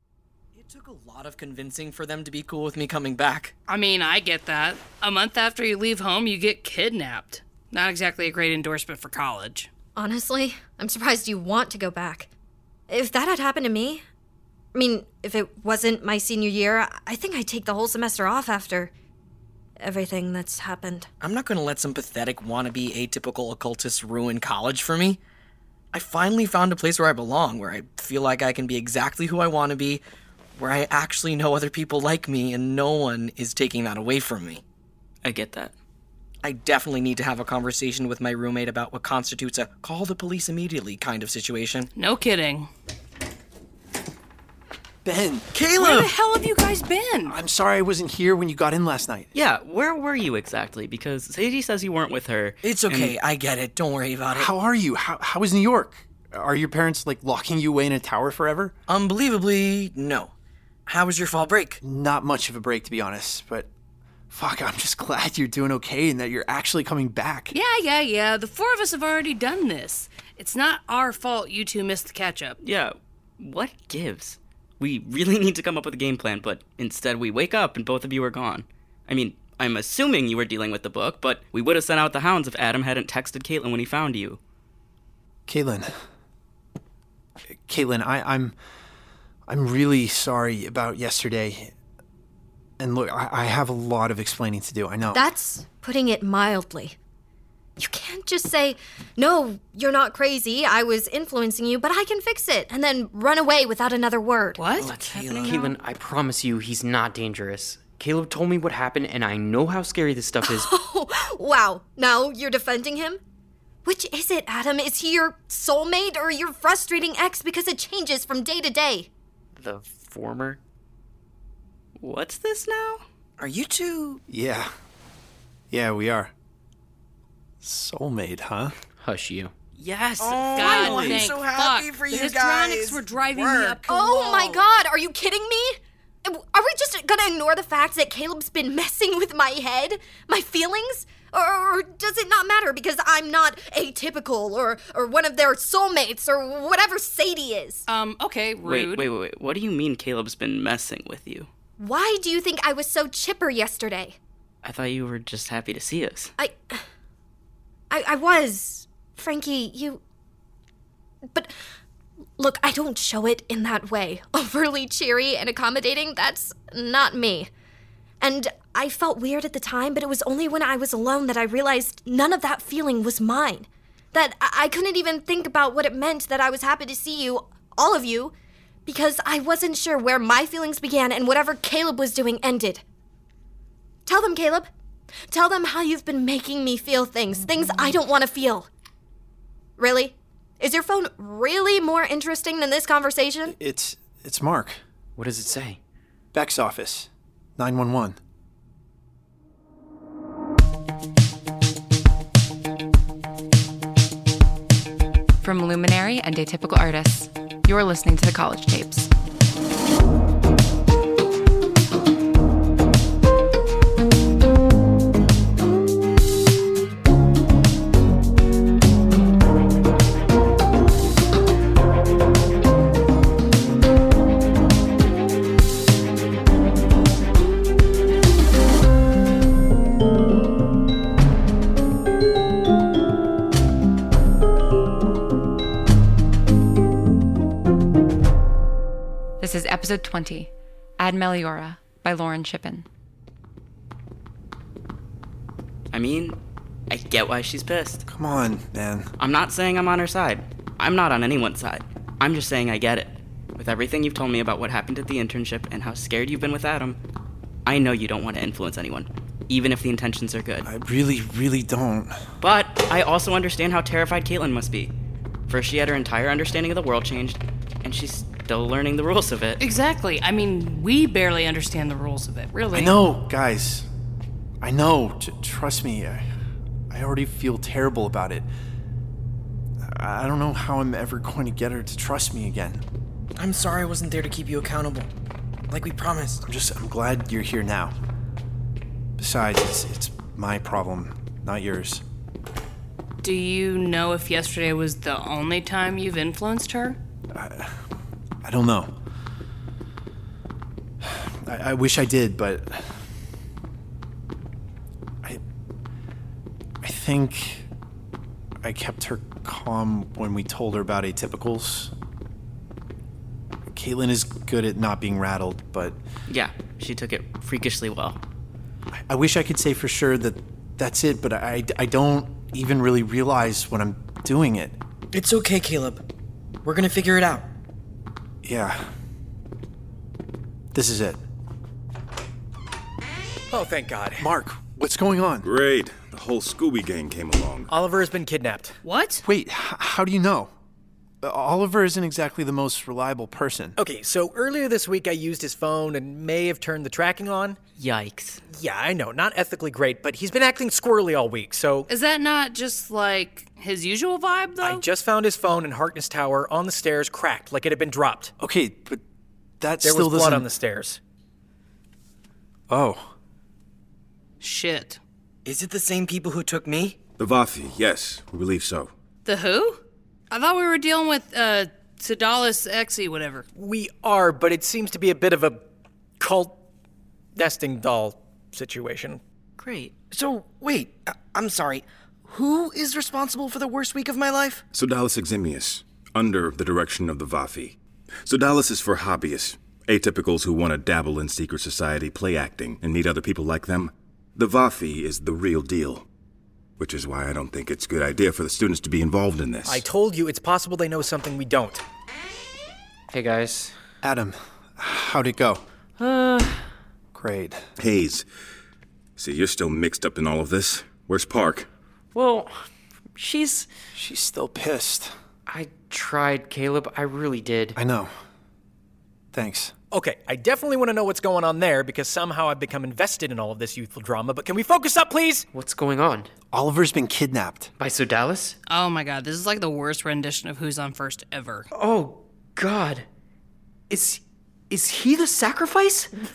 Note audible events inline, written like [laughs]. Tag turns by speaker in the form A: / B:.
A: It took a lot of convincing for them to be cool with me coming back.
B: I mean, I get that. A month after you leave home, you get kidnapped. Not exactly a great endorsement for college.
C: Honestly, I'm surprised you want to go back. If that had happened to me, I mean, if it wasn't my senior year, I- I think I'd take the whole semester off after everything that's happened.
A: I'm not gonna let some pathetic wannabe atypical occultist ruin college for me. I finally found a place where I belong, where I feel like I can be exactly who I wanna be, where I actually know other people like me and no one is taking that away from me.
D: I get that.
A: I definitely need to have a conversation with my roommate about what constitutes a call the police immediately kind of situation.
B: No kidding.
D: Ben,
B: Where
A: Caleb!
B: the hell have you guys been?
E: I'm sorry I wasn't here when you got in last night.
D: yeah, where were you exactly? Because Sadie says you weren't with her.
A: It's okay, I get it. Don't worry about it.
E: How are you? How, how is New York? Are your parents like locking you away in a tower forever?
A: Unbelievably, no. How was your fall break?
E: Not much of a break, to be honest, but fuck, I'm just glad you're doing okay and that you're actually coming back.
B: Yeah, yeah, yeah. The four of us have already done this. It's not our fault you two missed the catch up.
D: Yeah, what gives? We really [laughs] need to come up with a game plan, but instead we wake up and both of you are gone. I mean, I'm assuming you were dealing with the book, but we would have sent out the hounds if Adam hadn't texted Caitlin when he found you.
E: Caitlin. Caitlin, I, I'm I'm really sorry about yesterday. And look, I, I have a lot of explaining to do, I know.
C: That's putting it mildly. You can't just say, no, you're not crazy, I was influencing you, but I can fix it, and then run away without another word.
B: What?
F: Caitlin, I promise you, he's not dangerous. Caleb told me what happened, and I know how scary this stuff
C: [laughs]
F: is.
C: Oh, Wow, now you're defending him? Which is it, Adam? Is he your soulmate or your frustrating ex because it changes from day to day?
F: the former.
D: What's this now?
A: Are you two
E: yeah. Yeah, we are. Soulmate, huh?
F: Hush you.
D: Yes,
B: God,
A: Oh, I'm
B: thank
A: so happy
B: fuck.
A: for you
B: the histronics
A: guys.
B: were driving me
A: Work.
B: up. the
C: Oh
B: wall.
C: my god, are you kidding me? Are we just gonna ignore the fact that Caleb's been messing with my head, my feelings? Or, or does it not matter because I'm not atypical or, or one of their soulmates or whatever Sadie is?
B: Um. Okay.
D: wait,
B: Rude.
D: wait, wait, wait. What do you mean Caleb's been messing with you?
C: Why do you think I was so chipper yesterday?
D: I thought you were just happy to see us.
C: I, I, I was, Frankie. You, but look, I don't show it in that way. [laughs] Overly cheery and accommodating. That's not me. And I felt weird at the time, but it was only when I was alone that I realized none of that feeling was mine. That I, I couldn't even think about what it meant that I was happy to see you, all of you, because I wasn't sure where my feelings began and whatever Caleb was doing ended. Tell them, Caleb. Tell them how you've been making me feel things, things I don't want to feel. Really? Is your phone really more interesting than this conversation?
E: It's it's Mark.
F: What does it say?
E: Beck's office. 911.
G: From Luminary and Atypical Artists, you're listening to the College Tapes. This is episode 20 Ad Meliora by Lauren Shippen.
D: I mean, I get why she's pissed.
E: Come on, man.
D: I'm not saying I'm on her side. I'm not on anyone's side. I'm just saying I get it. With everything you've told me about what happened at the internship and how scared you've been with Adam, I know you don't want to influence anyone, even if the intentions are good.
E: I really, really don't.
D: But I also understand how terrified Caitlin must be. First, she had her entire understanding of the world changed, and she's still learning the rules of it.
B: Exactly. I mean, we barely understand the rules of it. Really.
E: I know, guys. I know. T- trust me. I, I already feel terrible about it. I I don't know how I'm ever going to get her to trust me again.
A: I'm sorry I wasn't there to keep you accountable. Like we promised.
E: I'm just, I'm glad you're here now. Besides, it's, it's my problem, not yours.
B: Do you know if yesterday was the only time you've influenced her?
E: I don't know. I, I wish I did, but I I think I kept her calm when we told her about atypicals. Caitlin is good at not being rattled, but
D: Yeah, she took it freakishly well.
E: I- I wish I could say for sure that that's it, but I, I don't even really realize when I'm doing it.
A: It's okay, Caleb. We're gonna figure it out.
E: Yeah. This is it.
A: Oh, thank God.
E: Mark, what's going on?
H: Great. The whole Scooby gang came along.
A: Oliver has been kidnapped.
B: What?
E: Wait, h- how do you know? Uh, Oliver isn't exactly the most reliable person.
A: Oh.
I: Okay, so earlier this week I used his phone and may have turned the tracking on.
D: Yikes.
I: Yeah, I know, not ethically great, but he's been acting squirrely all week, so
B: Is that not just like his usual vibe though?
I: I just found his phone in Harkness Tower on the stairs, cracked like it had been dropped.
E: Okay, but that
I: There
E: still
I: was blood
E: doesn't.
I: on [gasps] the stairs.
E: Oh,
B: Shit.
A: Is it the same people who took me?
H: The Vafi, yes, we believe so.
B: The who? I thought we were dealing with uh Sedalis Exy, whatever.
I: We are, but it seems to be a bit of a cult nesting doll situation.
D: Great.
A: So, wait, I- I'm sorry. Who is responsible for the worst week of my life?
H: Sodalis Eximius, under the direction of the Vafi. Sodalis is for hobbyists, atypicals who want to dabble in secret society play acting and need other people like them. The Vafi is the real deal, which is why I don't think it's a good idea for the students to be involved in this.
I: I told you it's possible they know something we don't.
F: Hey guys.
E: Adam, how'd it go? Uh. Great.
H: Hayes, see, you're still mixed up in all of this. Where's Park?
F: Well, she's.
E: She's still pissed.
F: I tried, Caleb. I really did.
E: I know. Thanks.
I: Okay, I definitely want to know what's going on there because somehow I've become invested in all of this youthful drama, but can we focus up, please?
F: What's going on?
E: Oliver's been kidnapped.
F: By Sodalis?
B: Oh my god, this is like the worst rendition of Who's on First ever.
F: Oh, God. Is. Is he the sacrifice?